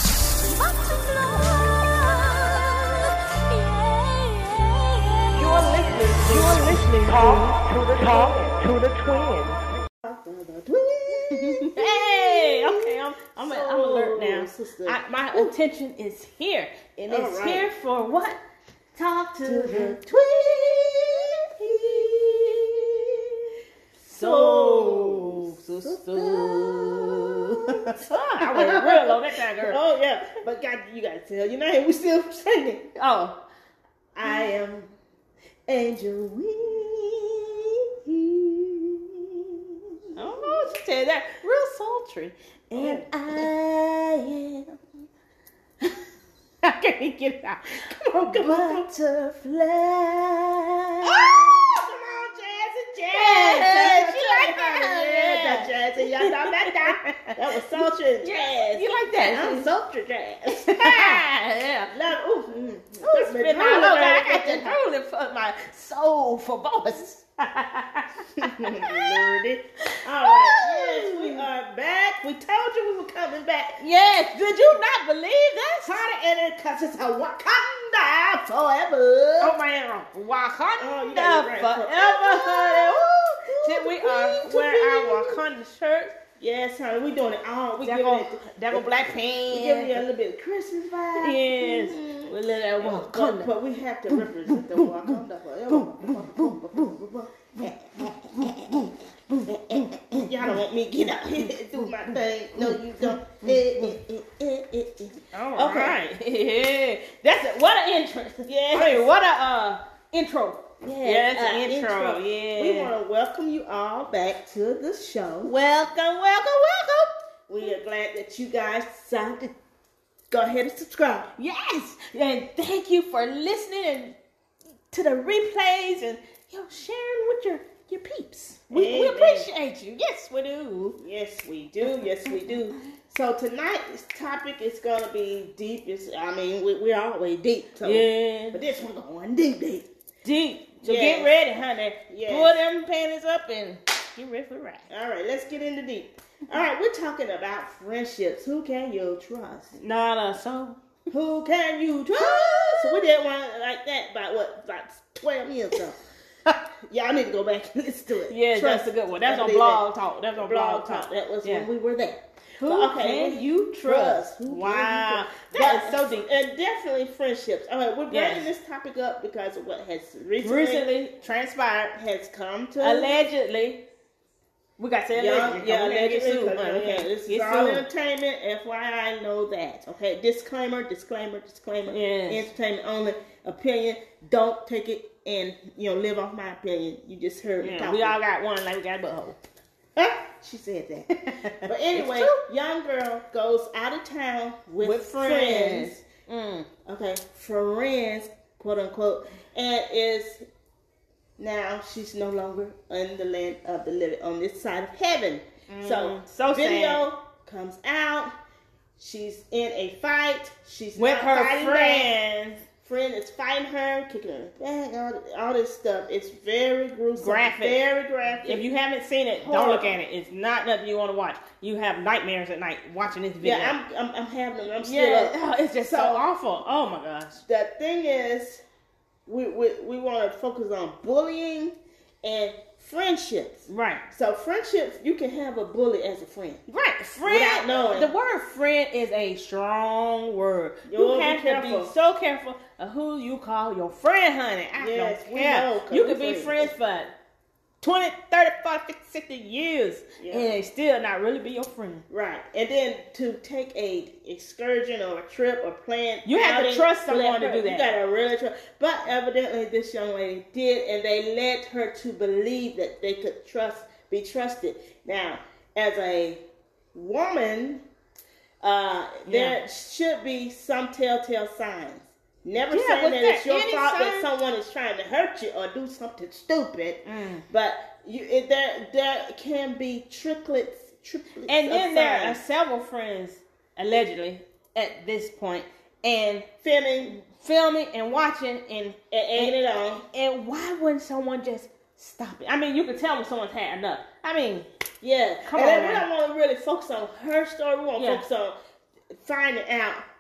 Talk to the talk to the twins. Hey, okay, I'm I'm, a, I'm alert now. sister. I, my attention is here, and it's Alright. here for what? Talk to the twin soul sister. I went real on that time, girl. Oh yeah, but God, you gotta tell your name. We still singing. Oh, I am Angel Wee. oh, she said that real sultry, Oh. and I am. I can't get it out. Come on, come on, come on. Butterfly. Ah, Come on, Jazzy, Yes, Jazz. she You like that. Yeah, that jazz. Yeah, da, da, da. That was sultry and jazz. You like that? I'm sultry jazz. yeah. Love, ooh, mm, Ooh, it's been all over. I got the drooling for my soul for boss. Nerdy. All right, yes, we are back. We told you we were coming back. Yes, did you not believe this? Tana and it because it's a Wakanda forever. Oh man, Wakanda Oh, you got it right. forever, honey. Woo. See, we are wearing our Wakanda shirts. Yes, honey, we doing it all. We giving Devil, it, devil black we giving it a pants. little bit of Christmas vibe. Yes, we let that But- But, Wakanda. we have to represent the Wakanda forever. Y'all don't want me to get out here and do my thing. No, you don't. Eh, eh, eh, eh, eh, eh. All right. Yeah. That's it. What an entrance. Yeah. I mean, what a uh, intro. Yeah, that's uh, an intro. Yeah. We want to welcome you all back to the show. welcome, welcome, welcome. We are glad that you guys decided to go ahead and subscribe. Yes. And thank you for listening and to the replays and you know, sharing with your your peeps. We, we Amen. appreciate you. Yes, we do. Yes, we do. Yes, we do. So tonight's topic is gonna be deep. It's, I mean, we, we're always deep. So, Yeah. but this one going deep, deep. Deep. So Yes. get ready, honey. Yes. Pull them panties up and get ready for the ride. All right, let's get into deep. All right, we're talking about friendships. Who can you trust? Not a soul. Who can you trust? So we did one like that about what, about twelve years ago. Y'all need to go back and listen to it. Yeah, Trust that's a me. good one. That's I on believe that. blog talk. That's on blog talk. That was Yeah. when we were there. Who But okay, can we- you trust? Who can you Wow, trust? that is But- so deep. And definitely friendships. All right, we're bringing Yes. this topic up because of what has recently, Recently, transpired has come to allegedly, we got to say Young, allegedly. yeah, Come on, allegedly. get sued, 'cause, honey. okay, this is Get all sued. entertainment. FYI, know that. Okay, disclaimer, disclaimer, disclaimer. Yes. Entertainment only. Opinion. Don't take it and you know live off my opinion. You just heard me Yeah, talking. we all got one, like we got a butthole. she said that. But anyway, It's true. young girl goes out of town with, With friends. Mm. friends. Okay, friends, quote unquote, and is now she's no longer in the land of the living on this side of heaven. So, Mm, so video comes out. She's in a fight. She's With not her fighting back. friends, Friend is fighting her, kicking her back, all, all this stuff. It's very gruesome, Graphic. very graphic. if you haven't seen it, don't Horrible. look at it. It's not nothing you want to watch. You have nightmares at night watching this video. yeah, I'm, I'm, I'm having them. I'm still Yeah, up. oh, it's just so, So- awful. Oh my gosh. the thing is, we we, we want to focus on bullying and friendships. Right. So friendships, you can have a bully as a friend. Right, Without friend. knowing. The word friend is a strong word. Yo, you be have to careful. be so careful of who you call your friend, honey. I Yes, don't we care. know, 'cause you we could be friends. friends for 20, 30, 40, 50, 60 years Yeah. and they still not really be your friend. Right. And then to take a excursion or a trip or plan, You have to outing, trust someone to let her- do You that. gotta really trust. But evidently, this young lady did, and they led her to believe that they could trust, be trusted. Now, as a woman, uh, there Yeah. should be some telltale signs. Never Yeah, saying was that it's there your any fault that sign- someone is trying to hurt you or do something stupid, Mm. but you, it, there there can be tricklets, triplets, And of then there are signs. several friends, allegedly, at this point, and filming filming and watching and and egging it on. and why wouldn't someone just stop it? I mean, you can tell when someone's had enough. I mean, Yeah, Come and on we now. don't want to really focus on her story. We want to Yeah. focus on finding out